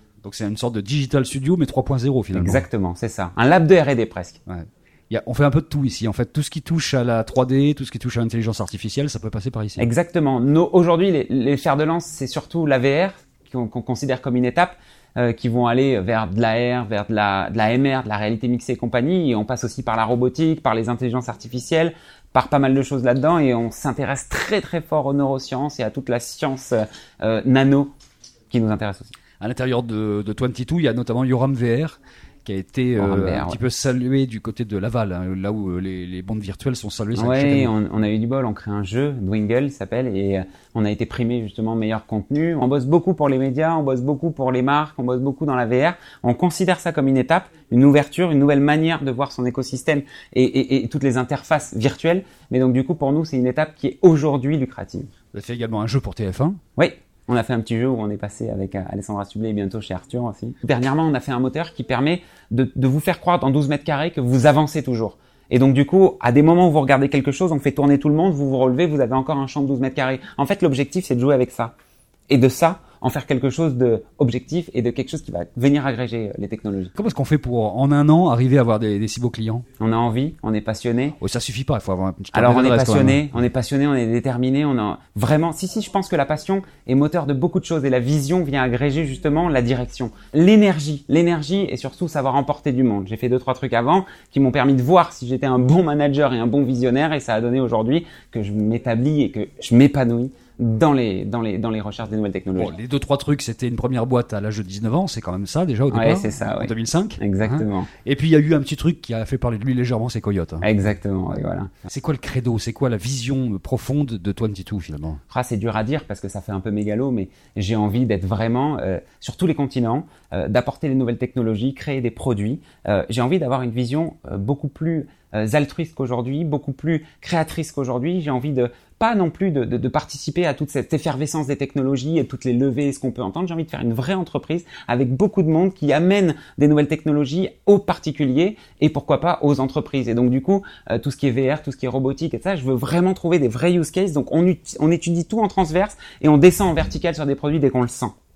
Donc, c'est une sorte de digital studio, mais 3.0 finalement. Exactement, c'est ça. Un lab de R&D presque. Il y a- on fait un peu de tout ici. En fait, tout ce qui touche à la 3D, tout ce qui touche à l'intelligence artificielle, ça peut passer par ici. Exactement. Nos- Aujourd'hui, les, les fers de lance, c'est surtout la VR qu'on qu'on considère comme une étape, euh, qui vont aller vers de la R, vers de la, de la MR, de la réalité mixée et compagnie. Et on passe aussi par la robotique, par les intelligences artificielles, par pas mal de choses là-dedans. Et on s'intéresse très très fort aux neurosciences et à toute la science euh, euh, nano qui nous intéresse aussi. À l'intérieur de, de 22, il y a notamment Yoram VR qui a été Yoram euh, un VR, petit peu salué du côté de Laval, hein, là où euh, les, les bandes virtuelles sont saluées. chaque- chaque Ouais, année. on, on a eu du bol, on crée un jeu, Dwingle s'appelle, et euh, on a été primé justement meilleur contenu. On bosse beaucoup pour les médias, on bosse beaucoup pour les marques, on bosse beaucoup dans la VR. On considère ça comme une étape, une ouverture, une nouvelle manière de voir son écosystème et, et- et toutes les interfaces virtuelles. Mais donc du coup, pour nous, c'est une étape qui est aujourd'hui lucrative. Vous avez fait également un jeu pour TF1. Oui, on a fait un petit jeu où on est passé avec euh, Alessandra Sublet et bientôt chez Arthur aussi. Dernièrement, on a fait un moteur qui permet de, de vous faire croire dans 12 mètres carrés que vous avancez toujours. Et donc du coup, à des moments où vous regardez quelque chose, on fait tourner tout le monde, vous vous relevez, vous avez encore un champ de 12 mètres carrés. En fait, l'objectif, c'est de jouer avec ça. Et de ça, en faire quelque chose de objectif et de quelque chose qui va venir agréger euh, les technologies. Comment est-ce qu'on fait pour, en un an, arriver à avoir des, des si beaux clients On a envie, on est passionné, oh, Ça suffit pas, il faut avoir un petit carnet Alors on est d'adresse, quand même. passionné, on est passionné, on est déterminé, on a vraiment. Si si, je pense que la passion est moteur de beaucoup de choses et la vision vient agréger justement la direction, l'énergie, l'énergie et surtout savoir emporter du monde. J'ai fait deux trois trucs avant qui m'ont permis de voir si j'étais un bon manager et un bon visionnaire et ça a donné aujourd'hui que je m'établis et que je m'épanouis dans les dans les dans les recherches des nouvelles Bon, technologies. les deux, trois trucs, c'était une première boîte à l'âge de 19 ans, c'est quand même ça déjà au départ, ouais, c'est ça, en ouais. 2005. hein. Exactement, Et puis il y a eu un petit truc qui a fait parler de lui légèrement, c'est Coyote. hein. exactement, et voilà. C'est quoi le credo C'est quoi la vision profonde de 22 finalement Ah, c'est dur à dire parce que ça fait un peu mégalo, mais j'ai envie d'être vraiment euh, sur tous les continents, euh, d'apporter les nouvelles technologies, créer des produits. Euh, j'ai envie d'avoir une vision euh, beaucoup plus euh, altruiste qu'aujourd'hui, beaucoup plus créatrice qu'aujourd'hui. J'ai envie de pas non plus de, de- de participer à toute cette effervescence des technologies et toutes les levées, et ce qu'on peut entendre. J'ai envie de faire une vraie entreprise avec beaucoup de monde qui amène des nouvelles technologies aux particuliers et pourquoi pas aux entreprises. Et donc du coup, euh, tout ce qui est VR, tout ce qui est robotique et ça, je veux vraiment trouver des vrais use cases. Donc on, ut- on étudie tout en transverse et on descend en vertical sur des produits dès qu'on le sent.